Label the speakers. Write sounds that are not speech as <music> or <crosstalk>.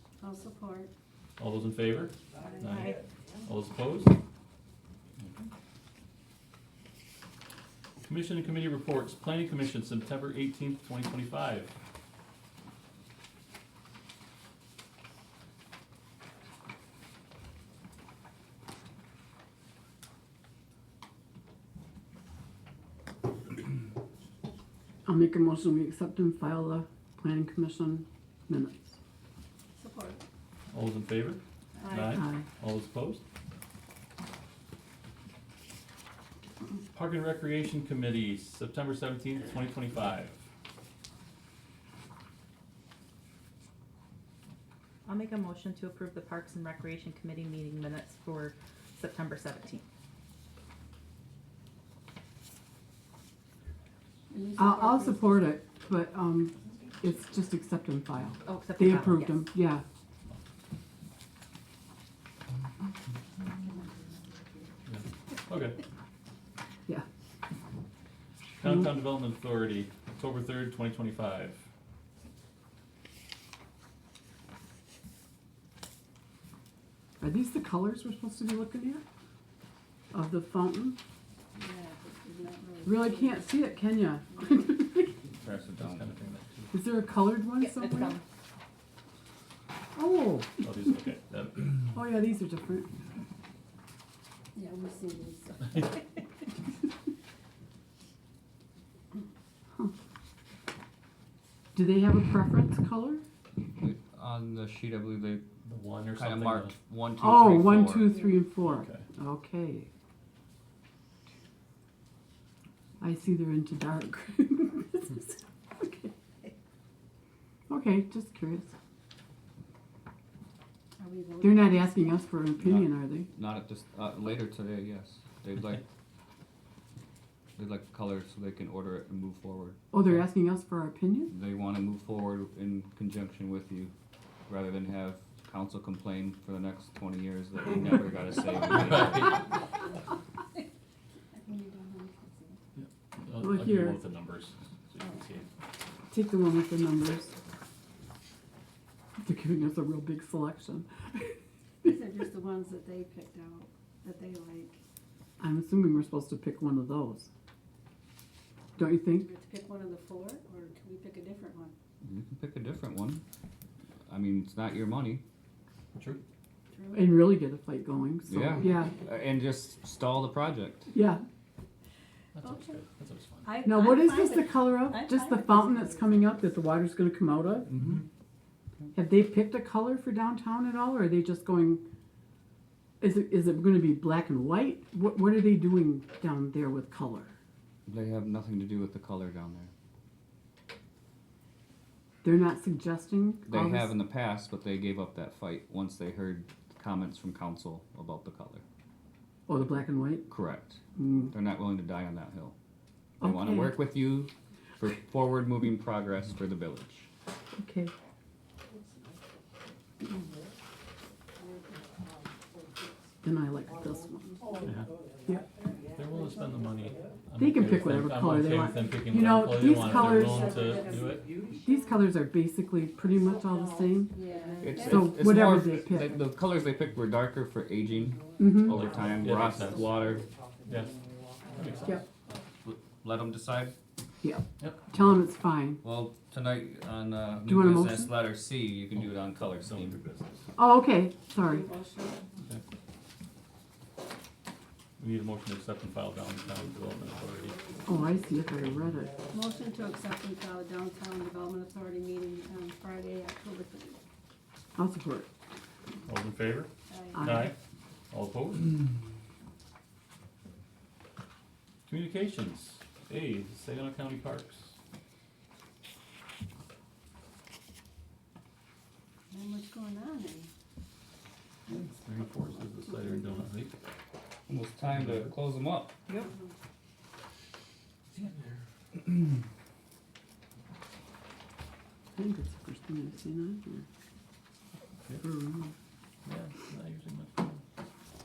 Speaker 1: I'll support.
Speaker 2: All those in favor?
Speaker 1: Aye.
Speaker 2: All those opposed? Commission and committee reports, planning commission, September eighteenth, twenty twenty-five.
Speaker 3: I'll make a motion, we accept and file the planning commission minutes.
Speaker 1: Support.
Speaker 2: All those in favor? Aye.
Speaker 3: Aye.
Speaker 2: All those opposed? Park and Recreation Committee, September seventeenth, twenty twenty-five.
Speaker 4: I'll make a motion to approve the Parks and Recreation Committee meeting minutes for September seventeenth.
Speaker 1: And you
Speaker 3: I'll, I'll
Speaker 1: these?
Speaker 3: support it, but, um, it's just accept and file.
Speaker 4: Oh, except for
Speaker 3: They
Speaker 4: that one,
Speaker 3: approved
Speaker 4: yes.
Speaker 3: them, yeah.
Speaker 2: Okay.
Speaker 3: Yeah.
Speaker 2: Downtown Development Authority, October third, twenty twenty-five.
Speaker 3: Are these the colors we're supposed to be looking at? Of the fountain?
Speaker 1: Yeah, this is not
Speaker 3: Really can't see it, can ya?
Speaker 2: Pass it down. Oh,
Speaker 3: Is there a colored one
Speaker 4: Yeah, it's
Speaker 3: somewhere?
Speaker 4: done.
Speaker 3: Oh,
Speaker 2: these, okay. That-
Speaker 3: oh yeah, these are different.
Speaker 1: Yeah, we see these.
Speaker 3: Do they have a preference color?
Speaker 5: On the sheet, I believe they
Speaker 2: The one or
Speaker 5: kind of
Speaker 2: something.
Speaker 5: marked one, two,
Speaker 3: Oh,
Speaker 5: three,
Speaker 3: one,
Speaker 5: four.
Speaker 3: two, three, and four.
Speaker 2: Okay.
Speaker 3: Okay. I see they're into dark. <laughs> Okay. Okay, just curious.
Speaker 1: Are we voting?
Speaker 3: They're not asking us for an opinion, are they?
Speaker 5: Not at this. Uh, later today, yes. They'd like. They'd like colors so they can order it and move forward.
Speaker 3: Oh, they're asking us for our opinion?
Speaker 5: They want to move forward in conjunction with you, rather than have council complain for the next twenty years that we never got
Speaker 3: <laughs>
Speaker 5: to say. we did.
Speaker 2: <laughs>
Speaker 1: When you don't have to
Speaker 2: I'll- I'll
Speaker 3: Look
Speaker 2: give you
Speaker 3: here.
Speaker 2: both the numbers, so you can see.
Speaker 3: Take the one with the numbers. They're giving us a real big selection.
Speaker 1: see. These are just the ones that they picked out, that they like.
Speaker 3: I'm assuming we're supposed to pick one of those. Don't you
Speaker 1: Do
Speaker 3: think?
Speaker 1: we have to pick one of the four, or can we pick a different one?
Speaker 5: You can pick a different one. I mean, it's not your money.
Speaker 2: True.
Speaker 1: Drew?
Speaker 3: And really get a fight going, so,
Speaker 5: Yeah.
Speaker 3: yeah,
Speaker 5: Uh, And just stall the project.
Speaker 3: yeah.
Speaker 2: That's always
Speaker 1: Okay.
Speaker 2: good. That's always fun.
Speaker 1: I-
Speaker 3: Now,
Speaker 1: I'm
Speaker 3: what is
Speaker 1: fine
Speaker 3: this, the
Speaker 1: with-
Speaker 3: color of?
Speaker 1: I'm
Speaker 3: Just the
Speaker 1: fine with this
Speaker 3: fountain
Speaker 1: color.
Speaker 3: that's coming up that the water's gonna come out of?
Speaker 5: Mm-hmm.
Speaker 3: Have they picked a color for downtown at all, or are they just going, is it, is it gonna be black and white? What, what are they doing down there with color?
Speaker 5: They have nothing to do with the color down there.
Speaker 3: They're not suggesting? all
Speaker 5: They
Speaker 3: this-
Speaker 5: have in the past, but they gave up that fight once they heard comments from council about the color.
Speaker 3: Oh, the black and white?
Speaker 5: Correct.
Speaker 3: Mm.
Speaker 5: They're not willing to die on that hill. They want to
Speaker 3: Okay.
Speaker 5: work with you for forward moving progress for the village.
Speaker 3: Okay, then I like this one.
Speaker 2: They're willing to spend the money. I'm
Speaker 3: They can
Speaker 2: okay
Speaker 3: pick
Speaker 2: with them-
Speaker 3: whatever color they
Speaker 2: I'm
Speaker 3: want.
Speaker 2: okay with them picking
Speaker 3: You know,
Speaker 2: whatever color they
Speaker 3: these
Speaker 2: want.
Speaker 3: colors-
Speaker 2: If they're willing to do it.
Speaker 3: These colors are basically pretty much all the same.
Speaker 1: Yeah.
Speaker 5: It's,
Speaker 3: So
Speaker 5: it's, it's
Speaker 3: whatever
Speaker 5: more,
Speaker 3: they
Speaker 5: it's-
Speaker 3: pick.
Speaker 5: the colors they picked were darker for aging
Speaker 3: Mm-hmm,
Speaker 5: over
Speaker 2: Yeah.
Speaker 5: time,
Speaker 2: Yeah,
Speaker 5: rust,
Speaker 2: makes sense.
Speaker 5: water.
Speaker 2: Yeah. That makes sense.
Speaker 3: yep,
Speaker 5: Let them decide.
Speaker 3: tell them it's fine.
Speaker 5: Well, tonight on uh,
Speaker 3: Do you want a
Speaker 5: new business
Speaker 3: motion?
Speaker 5: letter C, you can do it on color
Speaker 2: So,
Speaker 5: scheme.
Speaker 3: Oh, okay, sorry.
Speaker 2: We need a motion to accept and file downtown development authority.
Speaker 3: Oh, I see, if I read it.
Speaker 1: Motion to accept and file downtown development authority meeting on Friday, October third.
Speaker 3: I'll support.
Speaker 2: All those in favor?
Speaker 3: Aye.
Speaker 2: All opposed? Communications, A, Saginaw County Parks.
Speaker 1: And what's going on? eh?
Speaker 2: Three fourths is the cider and donut, right?
Speaker 5: Almost time to close them up.
Speaker 3: I think that's the first thing I've seen on here. um, Brew.
Speaker 2: Yeah, it's not usually